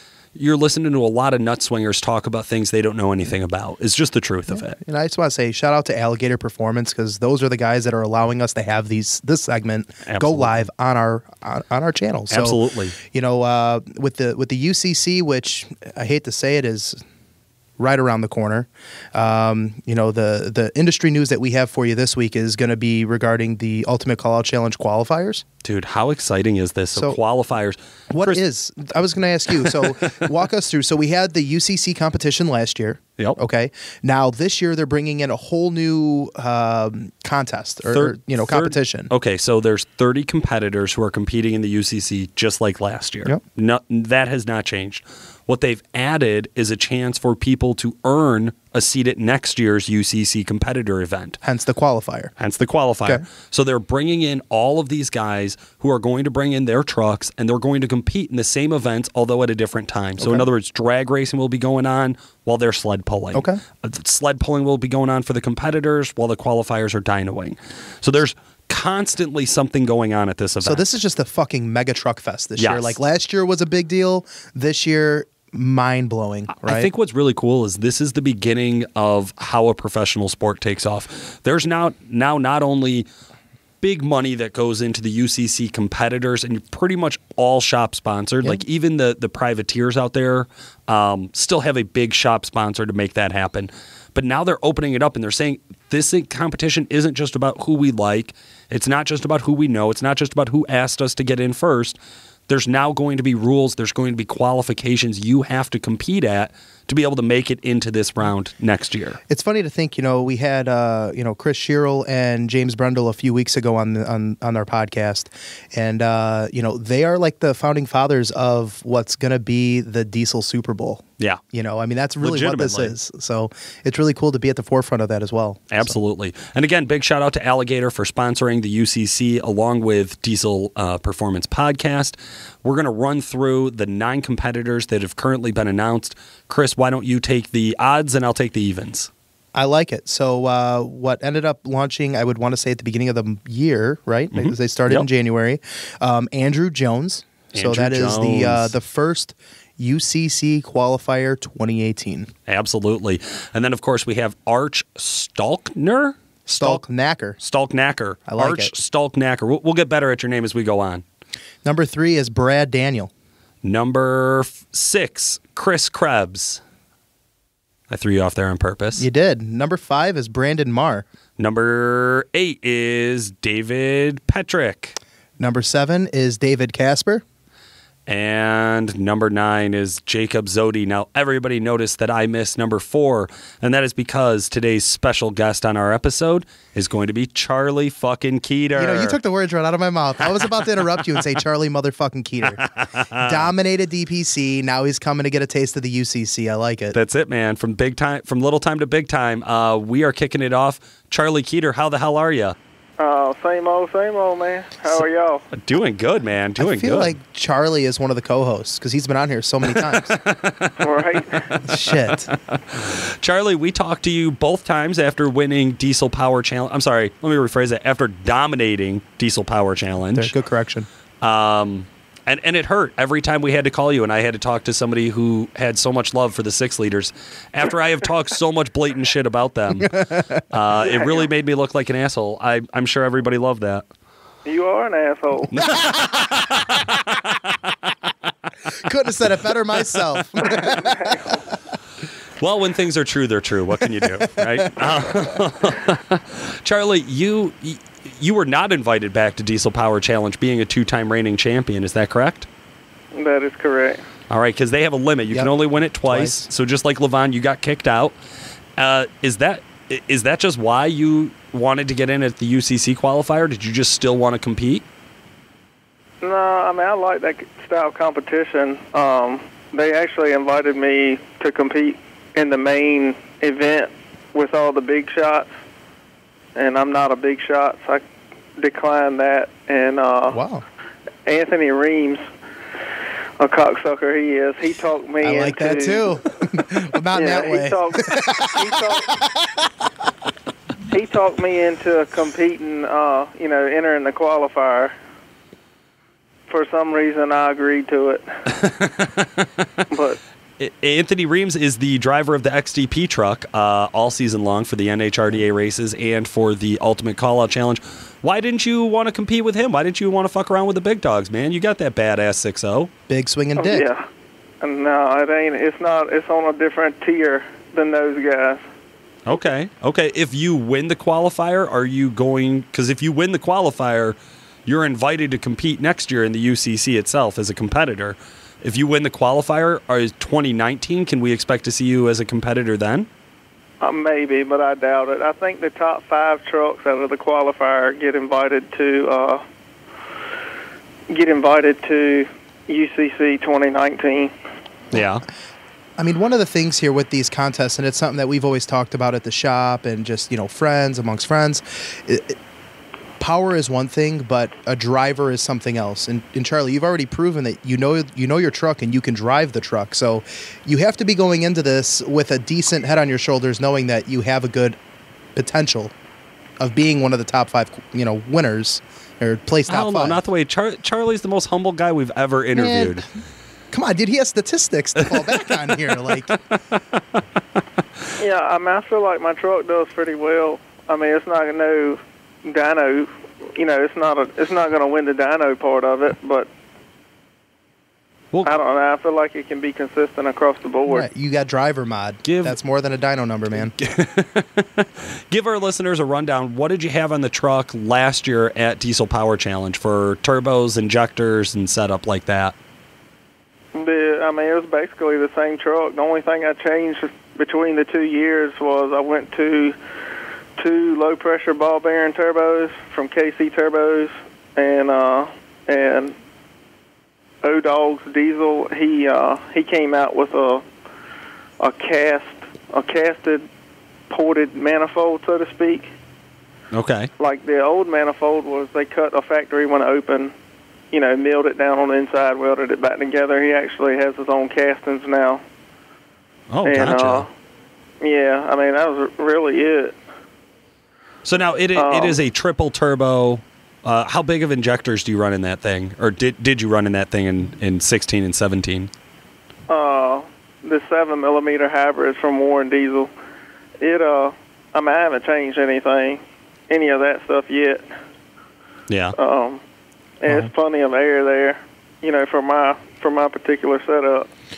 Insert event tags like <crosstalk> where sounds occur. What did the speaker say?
you're listening to a lot of nut swingers talk about things they don't know anything about. It's just the truth of it. And I just want to say shout out to Alligator Performance because those are the guys that are allowing us to have these this segment go live on our on, on our channel. So, Absolutely. You know, uh, with the with the UCC, which I hate to say it is right around the corner. Um, you know, the the industry news that we have for you this week is going to be regarding the Ultimate Call Out Challenge qualifiers. Dude, how exciting is this? So, So- qualifiers. What Chris- is? I was going to ask you. So <laughs> walk us through. So we had the UCC competition last year. Yep. Okay. Now this year they're bringing in a whole new um, contest or, Thir- or, you know third- competition. Okay, so there's 30 competitors who are competing in the UCC just like last year. Yep. No, that has not changed. What they've added is a chance for people to earn a seat at next year's UCC competitor event. Hence the qualifier. Hence the qualifier. Okay. So they're bringing in all of these guys who are going to bring in their trucks and they're going to compete in the same events, although at a different time. So, in other words, drag racing will be going on while they're sled pulling. Okay. Uh, Sled pulling will be going on for the competitors while the qualifiers are dynoing. So there's constantly something going on at this event. So this is just a fucking mega truck fest this year. Like last year was a big deal. This year, mind blowing. Right. I think what's really cool is this is the beginning of how a professional sport takes off. There's now now not only big money that goes into the UCC competitors and pretty much all shop sponsored. Like even the the privateers out there um, still have a big shop sponsor to make that happen. But now they're opening it up and they're saying this competition isn't just about who we like. It's not just about who we know. It's not just about who asked us to get in first. There's now going to be rules. There's going to be qualifications you have to compete at to be able to make it into this round next year. It's funny to think, you know, we had uh, you know Chris Sherrill and James Brundle a few weeks ago on the, on on our podcast, and uh, you know they are like the founding fathers of what's going to be the Diesel Super Bowl. Yeah. You know, I mean that's really what this is. So it's really cool to be at the forefront of that as well. Absolutely. And again, big shout out to Alligator for sponsoring the UCC along with Diesel uh, Performance Podcast. We're going to run through the nine competitors that have currently been announced. Chris, why don't you take the odds and I'll take the evens? I like it. So uh, what ended up launching, I would want to say at the beginning of the year, right? Because they started in January. Um, Andrew Jones. so Andrew that is the uh, the first UCC qualifier 2018. Absolutely. And then, of course, we have Arch Stalkner? Stalk Knacker. Stalknacker. I like Arch it. Stalknacker. We'll, we'll get better at your name as we go on. Number three is Brad Daniel. Number f- six, Chris Krebs. I threw you off there on purpose. You did. Number five is Brandon Marr. Number eight is David Petrick. Number seven is David Casper. And number nine is Jacob Zodi. Now, everybody noticed that I missed number four, and that is because today's special guest on our episode is going to be Charlie fucking Keeter. You know, you took the words right out of my mouth. I was about to interrupt you and say <laughs> Charlie motherfucking Keeter. Dominated DPC. Now he's coming to get a taste of the UCC. I like it. That's it, man. From big time, from little time to big time. Uh, we are kicking it off. Charlie Keeter, how the hell are you? Oh, same old, same old, man. How are y'all? <laughs> Doing good, man. Doing good. I feel good. like Charlie is one of the co-hosts because he's been on here so many times. <laughs> right? <laughs> Shit. Charlie, we talked to you both times after winning Diesel Power Challenge. I'm sorry, let me rephrase that. After dominating Diesel Power Challenge. There, Challenge. good correction. Um, and, and it hurt every time we had to call you, and I had to talk to somebody who had so much love for the six liters. After I have talked so much blatant shit about them, <laughs> uh, it really made me look like an asshole. I, I'm sure everybody loved that. You are an asshole. <laughs> <laughs> Couldn't have said it better myself. Well, when things are true, they're true. What can you do, right? Uh, Charlie, you you were not invited back to Diesel Power Challenge, being a two-time reigning champion. Is that correct? that is correct. All right, because they have a limit. You Yep. can only win it twice. Twice. So just like Levon, you got kicked out. Uh, is that i- is that just why you wanted to get in at the UCC qualifier? Did you just still want to compete? No, I mean I like that style of competition. Um, they actually invited me to compete in the main event with all the big shots, and I'm not a big shot, so I declined that. And uh, wow. Anthony Reams, a cocksucker he is, he talked me I like that into- too. But not in that he way. talked, he, talked, he talked me into competing, uh, you know, entering the qualifier. For some reason, I agreed to it. <laughs> but Anthony Reams is the driver of the XDP truck uh, all season long for the NHRDA races and for the Ultimate Callout Challenge. Why didn't you want to compete with him? Why didn't you want to fuck around with the big dogs, man? You got that badass oh. 6-0. Big swinging oh, dick. yeah, no, it ain't. It's not. It's on a different tier than those guys. Okay. Okay. If you win the qualifier, are you going? Because if you win the qualifier, you're invited to compete next year in the UCC itself as a competitor. If you win the qualifier, or is 2019? Can we expect to see you as a competitor then? Uh, maybe, but I doubt it. I think the top five trucks out of the qualifier get invited to uh, get invited to UCC 2019. Yeah. I mean, one of the things here with these contests, and it's something that we've always talked about at the shop and just, you know, friends amongst friends. It, it- power is one thing, but a driver is something else. And, and Charlie, you've already proven that you know you know your truck and you can drive the truck. So you have to be going into this with a decent head on your shoulders, knowing that you have a good potential of being one of the top five, you know, winners or place I top don't know. five. Not the way Char- Charlie's the most humble guy we've ever interviewed. Come on, dude, he has statistics to fall back on here. <laughs> Like, Yeah, I mean, I feel like my truck does pretty well. I mean, it's not no dyno. You know, it's not a. It's not going to win the dyno part of it, but Well, I don't know. I feel like it can be consistent across the board. right, you got driver mod. Give- That's more than a dyno number, man. <laughs> give our listeners a rundown. What did you have on the truck last year at Diesel Power Challenge for turbos, injectors, and setup like that? The, I mean, it was basically the same truck. The only thing I changed between the two years was I went to two low pressure ball bearing turbos from KC Turbos, and uh, and O Dog's diesel. He uh, he came out with a a cast a casted ported manifold, so to speak. Okay. Like the old manifold was, they cut a factory when open, you know, milled it down on the inside, welded it back together. He actually has his own castings now. Oh, and gotcha. uh, yeah, I mean that was really it. So now it, Oh. it is a triple turbo. Uh, how big of injectors do you run in that thing, or did did you run in that thing in, in 16 and 17? Uh, the seven millimeter hybrids from Warren Diesel. It uh, I mean I haven't changed anything, any of that stuff yet. Yeah. Um, and it's plenty of air there, you know, for my for my particular setup.